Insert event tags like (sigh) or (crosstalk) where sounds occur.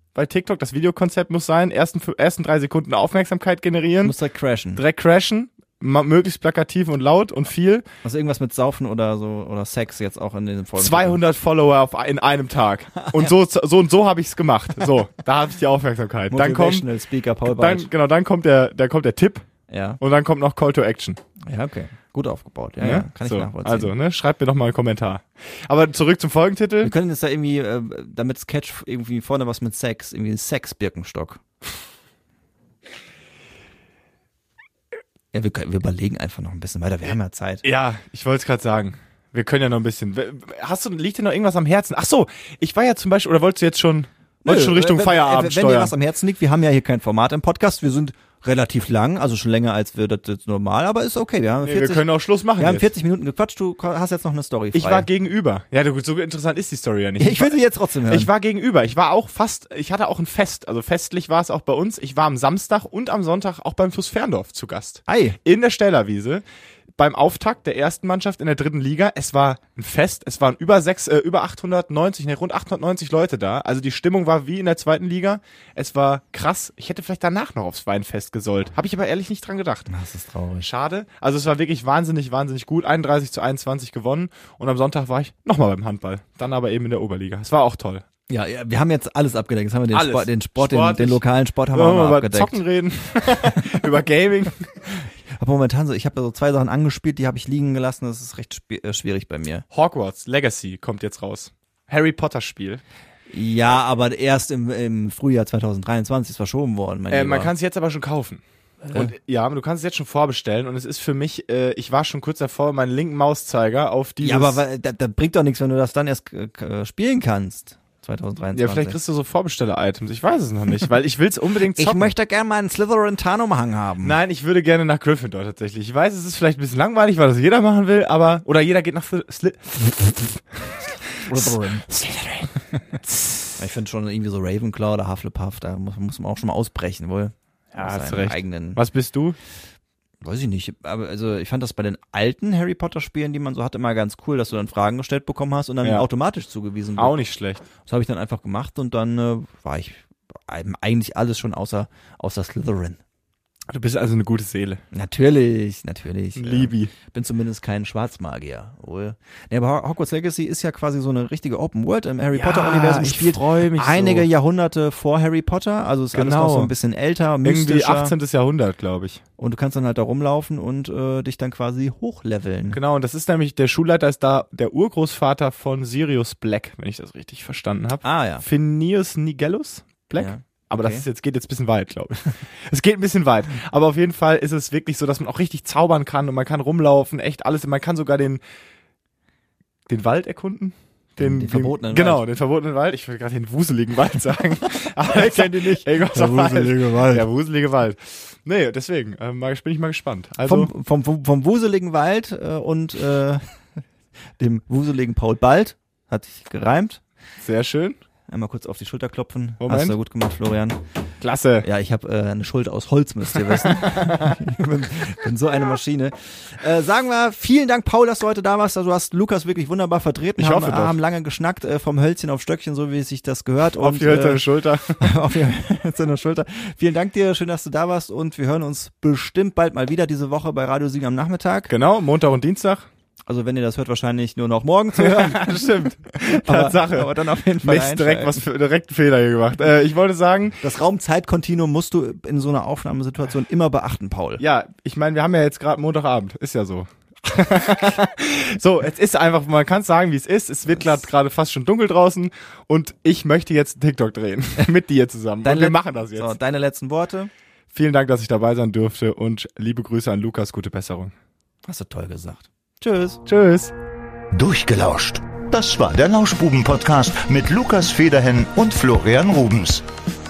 bei TikTok. Das Videokonzept muss sein, ersten, fü- ersten drei Sekunden Aufmerksamkeit generieren, Muss da halt crashen. direkt crashen, ma- möglichst plakativ und laut und viel. Also irgendwas mit Saufen oder so oder Sex jetzt auch in den Folgen. 200 Follower auf, in einem Tag. Und so, so und so habe ich's gemacht. So, da habe ich die Aufmerksamkeit. Dann kommt, Motivational Speaker Paul dann, Bartsch. genau, dann kommt der, dann kommt der Tipp Ja. und dann kommt noch Call to Action. Ja, okay. Gut aufgebaut. Ja, ne? ja. Kann ich so, nachvollziehen. Also, ne, schreibt mir doch mal einen Kommentar. Aber zurück zum Folgentitel. Wir können jetzt da irgendwie, äh, damit Sketch irgendwie vorne was mit Sex, irgendwie Sex Birkenstock. Ja, wir, können, wir überlegen einfach noch ein bisschen weiter. Wir haben ja Zeit. Ja, ich wollte es gerade sagen. Wir können ja noch ein bisschen. W- Hast du, liegt dir noch irgendwas am Herzen? Ach so, ich war ja zum Beispiel, oder wolltest du jetzt schon, wolltest schon Richtung wenn, Feierabend wenn, Wenn dir steuern? was am Herzen liegt, wir haben ja hier kein Format im Podcast. Wir sind relativ lang, also schon länger als wir das jetzt normal, aber ist okay. Wir haben, Nee, 40, wir können auch Schluss machen. wir haben jetzt. 40 Minuten gequatscht. Du hast jetzt noch eine Story frei. ich war gegenüber. Ja, gut, so interessant ist die Story ja nicht. ich will sie jetzt trotzdem hören. Ich war gegenüber. Ich war auch fast, ich hatte auch ein Fest. Also festlich war es auch bei uns. Ich war am Samstag und am Sonntag auch beim FUS Ferndorf zu Gast. Ei. In der Stellerwiese. Beim Auftakt der ersten Mannschaft in der dritten Liga. Es war ein Fest. Es waren über sechs, äh, über 890, ne, rund 890 Leute da. Also die Stimmung war wie in der zweiten Liga. Es war krass. Ich hätte vielleicht danach noch aufs Weinfest gesollt. Habe ich aber ehrlich nicht dran gedacht. Das ist traurig. Schade. Also es war wirklich wahnsinnig, wahnsinnig gut. 31 zu 21 gewonnen. Und am Sonntag war ich nochmal beim Handball. Dann aber eben in der Oberliga. Es war auch toll. Ja, ja, wir haben jetzt alles abgedeckt. Jetzt haben wir den Alles. Sport, den, Sport den, den Sportlich. lokalen Sport haben wir Wollen auch mal wir mal über abgedeckt. Zocken reden, (laughs) (laughs) über Gaming. Aber momentan so, ich habe so zwei Sachen angespielt, die habe ich liegen gelassen. Das ist recht spi- äh, schwierig bei mir. Hogwarts Legacy kommt jetzt raus. Harry Potter Spiel. Ja, aber erst im, im Frühjahr 2023 ist verschoben worden. Mein Äh, Lieber. man kann es jetzt aber schon kaufen. Und ja, aber du kannst es jetzt schon vorbestellen und es ist für mich, äh, ich war schon kurz davor, meinen linken Mauszeiger auf dieses. ja, aber weil- da, da bringt doch nichts, wenn du das dann erst äh, k- äh, spielen kannst. 2023. ja, vielleicht kriegst du so Vorbesteller-Items. Ich weiß es noch nicht, weil (laughs) ich will es unbedingt ich zocken. möchte gerne mal einen Slytherin-Tarnumhang haben. Nein, ich würde gerne nach Gryffindor tatsächlich. Ich weiß, es ist vielleicht ein bisschen langweilig, weil das jeder machen will, aber oder jeder geht nach Sly- Sly Slytherin. Ich finde schon irgendwie so Ravenclaw oder Hufflepuff, da muss, muss man auch schon mal ausbrechen, wohl. Ja, Aus Ah, hast seinem recht. Eigenen Was bist du? Weiß ich nicht, aber also ich fand das bei den alten Harry Potter Spielen, die man so hatte, mal ganz cool, dass du dann Fragen gestellt bekommen hast und dann Ja. automatisch zugewiesen Auch wurde. nicht schlecht. Das habe ich dann einfach gemacht und dann äh, war ich ähm, eigentlich alles schon außer außer Slytherin. Du bist also eine gute Seele. Natürlich, natürlich. äh, Libi. bin zumindest kein Schwarzmagier. Wohl. Nee, aber Ho- Hogwarts Legacy ist ja quasi so eine richtige Open World im Harry Ja, Potter Universum ich spielt freu mich so. einige Jahrhunderte vor Harry Potter, also ist alles noch Genau. so ein bisschen älter, Irgendwie mystischer 18. Jahrhundert, glaube ich. und du kannst dann halt da rumlaufen und äh, dich dann quasi hochleveln. Genau, und das ist nämlich, der Schulleiter ist da der Urgroßvater von Sirius Black, wenn ich das richtig verstanden habe. Ah ja. Phineas Nigellus Black? Ja, Aber okay. das ist jetzt, geht jetzt ein bisschen weit, glaube ich. (laughs) es geht ein bisschen weit. Aber auf jeden Fall ist es wirklich so, dass man auch richtig zaubern kann und man kann rumlaufen, echt alles. Und man kann sogar den, den Wald erkunden. Den- den verbotenen Genau, Wald. den verbotenen Wald. Ich will gerade den wuseligen (laughs) Wald sagen. Aber ich kenne den nicht. Irgendwas der wuselige Wald. Der wuselige Wald. Nee, deswegen äh, mal- bin ich mal gespannt. Also, vom, vom, vom, vom wuseligen Wald äh, und äh, (laughs) dem wuseligen Paul Bald. Hat sich gereimt. sehr schön. Einmal kurz auf die Schulter klopfen. Moment. Hast du gut gemacht, Florian. Klasse. Ja, ich habe äh, eine Schulter aus Holz, müsst ihr (laughs) wissen. ich bin, bin so eine Maschine. Äh, sagen wir, vielen Dank, Paul, dass du heute da warst. Also, Du hast Lukas wirklich wunderbar vertreten. Ich haben, hoffe doch. haben lange geschnackt äh, vom Hölzchen auf Stöckchen, so wie sich das gehört. auf und, die hölzerne äh, Schulter. (laughs) auf die hölzerne Schulter. Vielen Dank dir, schön, dass du da warst und wir hören uns bestimmt bald mal wieder diese Woche bei Radio Siegen am Nachmittag. (laughs) Genau, Montag und Dienstag. (laughs) Also wenn ihr das hört, wahrscheinlich nur noch morgen zu hören. (laughs) Stimmt. Aber- (laughs) Tatsache. Aber dann auf jeden Fall Nicht direkt einschalten. was für direkt einen Fehler hier gemacht. Äh, ich wollte sagen, Das Raumzeitkontinuum musst du in so einer Aufnahmesituation immer beachten, Paul. ja, ich meine, wir haben ja jetzt gerade Montagabend, ist ja so. (laughs) so, es ist einfach, man kann sagen, wie es ist. Es wird grad- gerade fast schon dunkel draußen und ich möchte jetzt einen TikTok drehen (laughs) mit dir zusammen. Dein Und wir Let- machen das jetzt. So, deine letzten Worte. Vielen Dank, dass ich dabei sein durfte und liebe Grüße an Lukas, gute Besserung. Hast du toll gesagt. Tschüss. Tschüss. Durchgelauscht. Das war der Lauschbuben-Podcast mit Lukas Federhen und Florian Rubens.